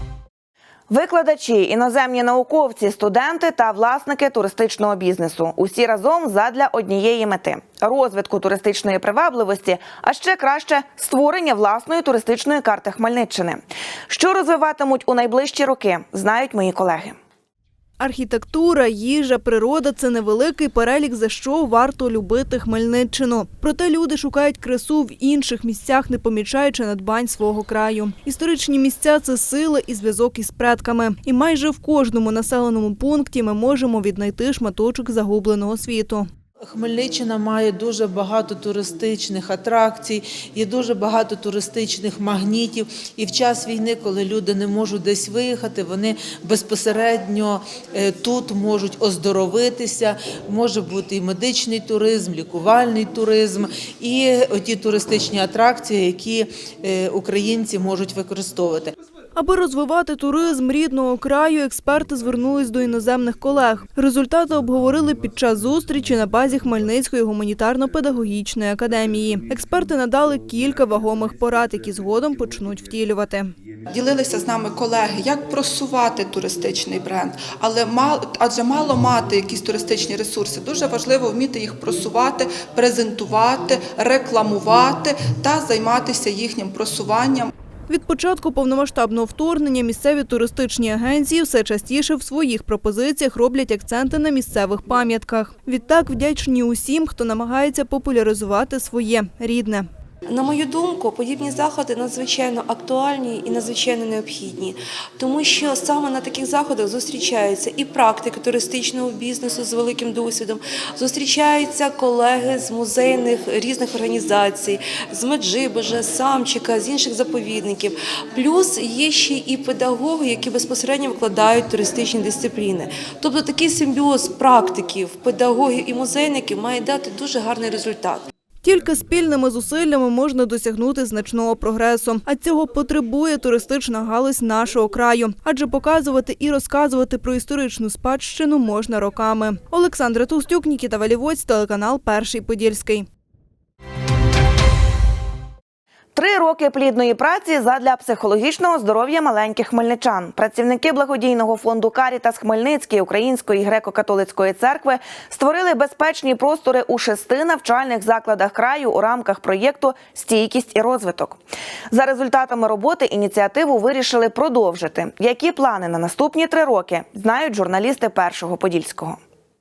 Викладачі, іноземні науковці, студенти та власники туристичного бізнесу усі разом задля однієї мети розвитку туристичної привабливості, а ще краще створення власної туристичної карти Хмельниччини. Що розвиватимуть у найближчі роки, знають мої колеги. Архітектура, їжа, природа це невеликий перелік, за що варто любити Хмельниччину. Проте люди шукають красу в інших місцях, не помічаючи надбань свого краю. Історичні місця це сила і зв'язок із предками. І майже в кожному населеному пункті ми можемо віднайти шматочок загубленого світу. Хмельниччина має дуже багато туристичних атракцій, є дуже багато туристичних магнітів. І в час війни, коли люди не можуть десь виїхати, вони безпосередньо е, тут можуть оздоровитися. Може бути і медичний туризм, лікувальний туризм, і ті туристичні атракції, які е, українці можуть використовувати. Аби розвивати туризм рідного краю, експерти звернулись до іноземних колег. Результати обговорили під час зустрічі на базі Хмельницької гуманітарно-педагогічної академії. Експерти надали кілька вагомих порад, які згодом почнуть втілювати. Ділилися з нами колеги, як просувати туристичний бренд, але адже мало мати якісь туристичні ресурси. Дуже важливо вміти їх просувати, презентувати, рекламувати та займатися їхнім просуванням. Від початку повномасштабного вторгнення місцеві туристичні агенції все частіше в своїх пропозиціях роблять акценти на місцевих пам'ятках. Відтак вдячні усім, хто намагається популяризувати своє рідне. На мою думку, подібні заходи надзвичайно актуальні і надзвичайно необхідні, тому що саме на таких заходах зустрічаються і практики туристичного бізнесу з великим досвідом, зустрічаються колеги з музейних різних організацій, з Меджибожа, з Самчика, з інших заповідників. Плюс є ще і педагоги, які безпосередньо викладають туристичні дисципліни. Тобто такий симбіоз практиків, педагогів і музейників має дати дуже гарний результат. Тільки спільними зусиллями можна досягнути значного прогресу. А цього потребує туристична галузь нашого краю, адже показувати і розказувати про історичну спадщину можна роками. Олександра Толстюк, Нікіта Валівоць, телеканал Перший Подільський. Три роки плідної праці задля психологічного здоров'я маленьких хмельничан. Працівники благодійного фонду Карітас Хмельницький Української греко-католицької церкви створили безпечні простори у шести навчальних закладах краю у рамках проєкту Стійкість і розвиток. За результатами роботи ініціативу вирішили продовжити. Які плани на наступні три роки знають журналісти першого подільського.